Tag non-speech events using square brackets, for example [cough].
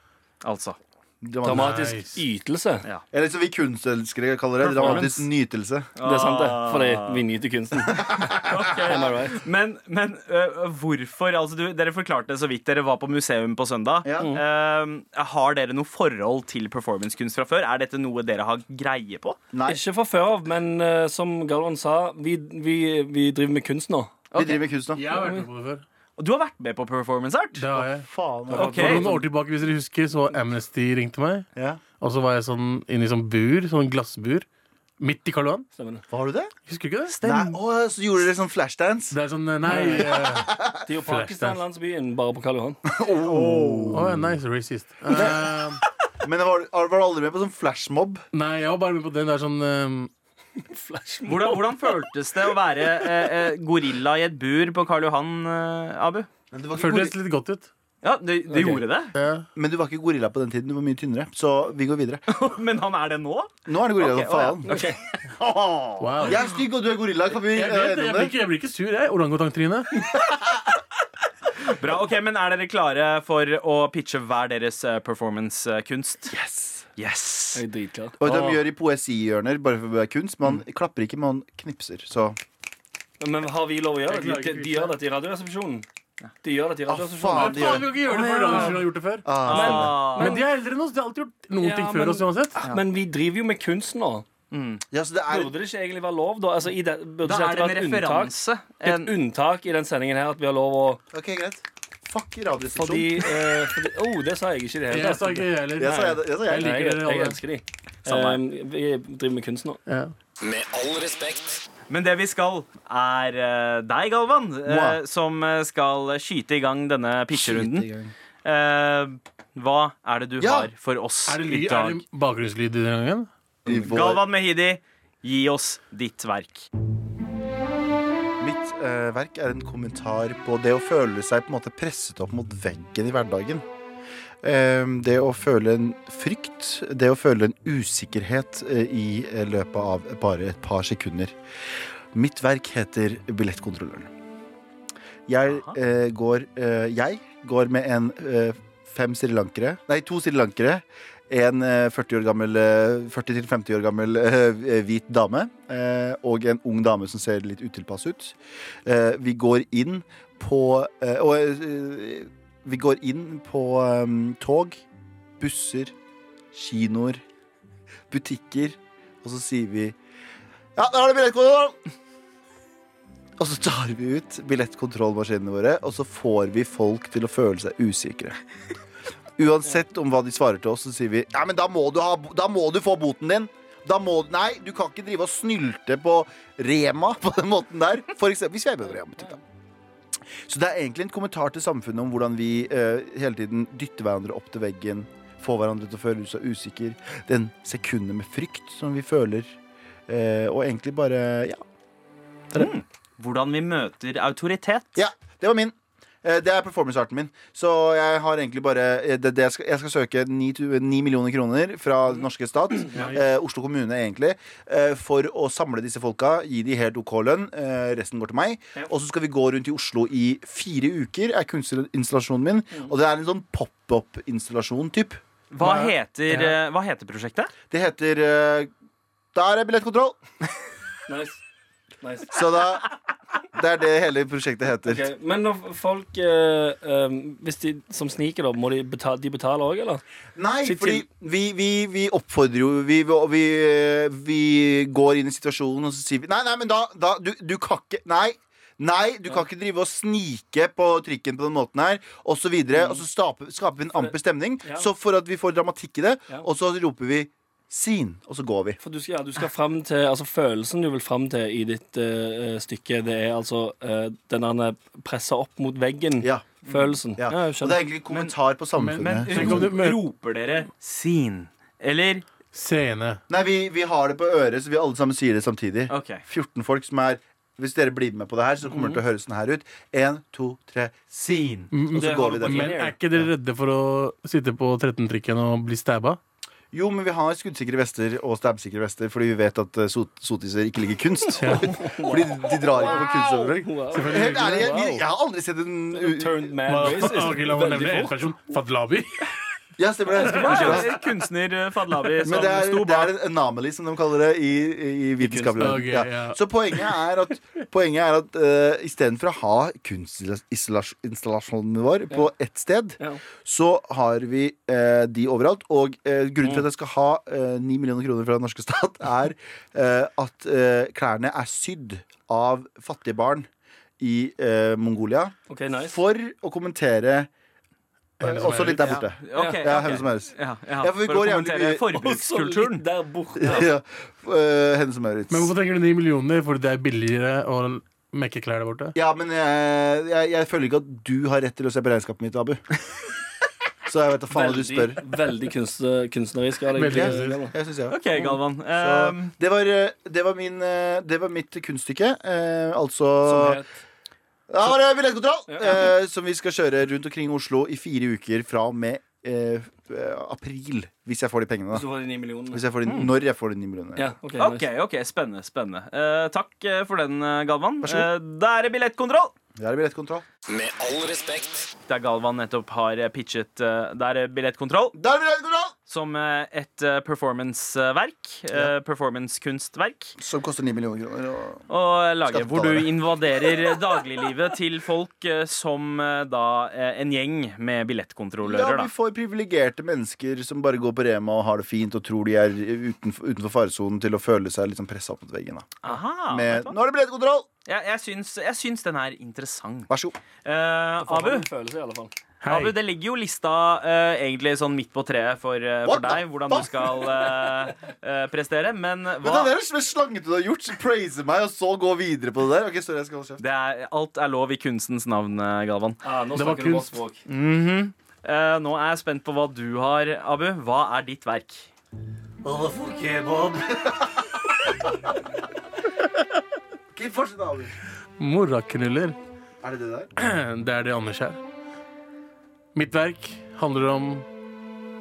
Altså. Dramatisk Nice. ytelse. Eller som vi kunstelskere kaller det. Dramatisk nytelse. Det er sant, det. Fordi vi nyter kunsten. Am I right? Men, men øh, hvorfor? Altså, du, dere forklarte det så vidt. Dere var på museum på søndag. Ja. Mm. Eh, har dere noe forhold til performancekunst fra før? Er dette noe dere har greie på? Nei. Ikke fra før av, men eh, som Galvan sa, vi, vi, vi driver med kunst nå. Vi driver med kunst nå. Jeg har vært med på det før. Og Du har vært med på performance art? Det har jeg. Faen, Ok. For noen år tilbake, hvis dere husker, så Amnesty ringte meg. Ja. Og så var jeg sånn inne i sånn bur, sånn glassbur, midt i Karl Johan. Stemmer det. Var du det? Husker du ikke det? Nei, å, så gjorde dere sånn flashdance? Det er sånn eh, Nei. eh, Det er jo Pakistan-landsbyen, bare på Karl [laughs] Johan. Å, ja, nice racist. Eh, Men var, var du aldri med på sånn flashmob? nei, jeg var bare med på den der sånn eh, Hvordan, hvordan føltes det å være eh, eh, gorilla i et bur på Karl Johan, eh, Abu? Men du, var ikke Føltes gorilla, litt godt ut. Ja, du, du gjorde det? Ja. men du var ikke gorilla på den tiden. Du var mye tynnere. Så vi går videre. Men han er det nå? Nå er det gorilla Ok, som faen. å [laughs] ja, ok. Wow. Jeg er stygg, og du er gorilla. Kan vi Jeg, eh, vet, enige om det, jeg, blir det? ikke, jeg blir ikke sur, jeg. Orangutang-Trine. Bra, ok, Men er dere klare for å pitche hver deres eh, performancekunst? Yes. yes. Jeg er dritklar. Og de gjør i poesihjørner, bare for å være kunst. Man Mm. klapper ikke, man knipser. Så Ah. Men har vi lov å gjøre Jeg klarer det? ikke De, de gjør dette i Radioresepsjonen. De gjør dette i Ah, faen, Radioresepsjonen. de gjør det. kan ikke gjøre det før Radioresepsjonen har gjort det før. Ah, Men, Men de er eldre enn oss. De har alltid gjort noen Ja, ting men- før oss uansett. Men vi driver jo med kunst nå. ja, så det er Burde det ikke egentlig være lov, da? Altså, i det, burde da ikke er dette det en være et unntak? referanse. Et unntak i den sendingen her at vi har lov å Ok, greit. fuck i Fordi, Radioresepsjonen. eh, fordi Oh, det sa jeg ikke i det hele Jeg sa tatt. ikke jeg heller. Det sa jeg, det sa Jeg, jeg. liker jeg, dere jeg alle. elsker de. Samme Eh, vi driver med kunst nå. Ja. Med all respekt. Men det vi skal, er eh, deg, Galvan, eh, Moi. som eh, skal skyte i gang denne pitcherunden. gang. Eh, hva er det du Ja. har for oss Er det, i ly- er dag? det bakgrunnslyd i denne gangen? I vår- Galvan Mehidi, gi oss ditt verk. Mitt eh, verk er en kommentar på det å føle seg på en måte presset opp mot veggen i hverdagen. Ehm, det å føle en frykt, det å føle en usikkerhet eh, i eh, løpet av bare et par sekunder. Mitt verk heter Billettkontrolløren. Jeg Aha. eh, går eh, Jeg går med en eh, fem srilankere Nei, to srilankere. En eh, 40 år gammel, eh, 40-50 år gammel eh, hvit dame eh, og en ung dame som ser litt utilpass ut. Eh, Vi går inn på eh, Og eh, vi går inn på eh, tog, busser, kinoer, butikker, og så sier vi Ja, der har du billettkontrollen! Og så tar vi ut billettkontrollmaskinene våre, og så får vi folk til å føle seg usikre. Uansett om hva de svarer til oss, så sier vi Ja, men da må du, ha, da må du få boten din. Da må, nei, du kan ikke drive og snylte på Rema på den måten der. For eksempel, hvis vi er på Rema. da. Så det er egentlig en kommentar til samfunnet om hvordan vi eh, hele tiden dytter hverandre opp til veggen, får hverandre til å føle seg usikker, den sekundet med frykt som vi føler, eh, og egentlig bare Ja. Hvordan vi møter autoritet. ja det var min. Eh, det er performancearten min. Så jeg har egentlig bare eh, det, det jeg, skal, jeg skal søke 9, millioner kroner fra den norske stat, eh, Oslo kommune egentlig, eh, for å samle disse folka, gi de helt OK lønn. Eh, resten går til meg. Og så skal vi gå rundt i Oslo i fire uker, er kunstinstallasjonen min. Og det er en sånn pop-up-installasjon, typ. Hva heter, eh, hva heter prosjektet? Det heter eh, Der er billettkontroll! Nice. Nice. Så da Det er det hele prosjektet heter. [laughs] Ok, Men når folk eh, eh, Hvis de som sniker, da, må de betale, de betaler òg, eller? Nei, Sitt fordi vi, vi, vi oppfordrer jo vi, vi, vi går inn i situasjonen og så sier vi Nei, nei, men da, da du, du kan ikke Nei. Nei, du kan ikke drive og snike på trikken på den måten her, og så videre. Og så stape, skaper vi en amper stemning. Ja. Så for at vi får dramatikk i det, Ja. og så roper vi 'sin', og så går vi. For du skal, ja, du skal frem til Altså Følelsen du vil fram til i ditt eh, stykke, det er altså uh, den der pressa opp mot veggen. Ja. Følelsen. ja. Ja, og det er jeg skjønner. egentlig kommentar på samfunnet. Men Tenk om du møter- roper dere 'sin'? Eller Scene. Nei, vi, vi har det på øret, så vi alle sammen sier det samtidig. OK. 14 folk som er Hvis dere blir med på det her, så kommer det til å høres sånn her ut. Én, to, tre, sin. Og så det går vi holder på derfra. med. Men er ikke dere redde for å sitte på 13-trikken og bli stabba? Jo, men vi har skuddsikre vester og stabsikre vester fordi vi vet at eh, sot sotiser ikke liker kunst. [laughs] fordi de drar ikke på kunstoverdrag. Wow. Helt ærlig, jeg, Wow. jeg har aldri sett en Turned man racist. Ok, la meg nevne en Veldig fort. person. Fadlabi. [laughs] Ja, stemmer det. Stemmer det. Kanskje kunstner eh, Fadlavi som Men det er, sto det er bak. en anomaly, som de kaller det i, i vitenskapen. Ok, ja. Så poenget er at, poenget er at eh, istedenfor å ha kunstinstallasjonen vår på ett sted, Ja. så har vi eh, de overalt. Og eh, grunnen til at jeg skal ha eh, 9 millioner kroner fra den norske stat, er eh, at eh, klærne er sydd av fattige barn i eh, Mongolia OK, nice. for å kommentere eh, Henne som også er litt der borte. Ok, Ja, ok. henne som høres. Ja, ja. Ja, for vi for å går jævlig kommentere mye- Også forbrukskulturen. litt der borte. [laughs] Ja, eh, henne som høres. Men hvorfor trenger du 9 millioner? Fordi det er billigere å mekke klær der borte? Ja, men jeg, jeg, jeg føler ikke at du har rett til å se på regnskapet mitt, Abu. Så jeg vet da faen hva du spør. Veldig, veldig kunst, kunstnerisk. av deg. Veldig Jeg, kunstnerisk. jeg synes jeg var. OK, Galvan. Så eh, det var, eh, det var, min, eh, det var mitt kunststykke. Eh, altså Som het- Da var det billettkontroll! Ja. Eh, som vi skal kjøre rundt omkring Oslo i fire uker fra og med eh, eh, april. Hvis jeg får de pengene, Hvis da. du får de ni millionene. Hvis jeg får de, når jeg får de ni millionene. Ja, OK. OK, nice. ok, spennende. spennende Eh, Takk eh, for den, eh, Galvan. Eh, da er det billettkontroll! Det er billettkontroll. Med all respekt. Der Galvan nettopp har eh, pitchet eh, Det er billettkontroll Det er billettkontroll! som eh, et eh, performanceverk. eh, Performancekunstverk. Som koster ni millioner kroner. Og... Og laget hvor du Skattebetalere. invaderer [laughs] dagliglivet til folk eh, som eh, da eh, en gjeng med Ja, billettkontrollører, vi da. får privilegerte mennesker som bare går på Rema og har det fint og tror de er utenfor, utenfor faresonen til å føle seg liksom pressa opp mot veggen. Da. Aha, Med vet du hva? 'Nå er det billettkontroll!' Jeg, jeg, syns, jeg syns den er interessant. Vær så god. Eh, Får Abu, en følelse, i alle fall. Abu, det ligger jo lista eh, egentlig sånn midt på treet for, eh, for What the deg, hvordan du skal eh, eh, prestere, men Vet du, hva det er det slangete du har gjort. Praise meg, og så gå videre på det der. Ok, sorry, jeg skal holde kjeft. det er, alt er lov i kunstens navn, eh, Galvan. Ah, nå Det var snakker du kunst. vårt språk. Mhm. Eh, nå er jeg spent på hva du har, Abu. Hva er ditt verk? Ok, fortsett, Abu. Moraknuller. [laughs] Er det det der? Det er det Anders er. Mitt verk handler om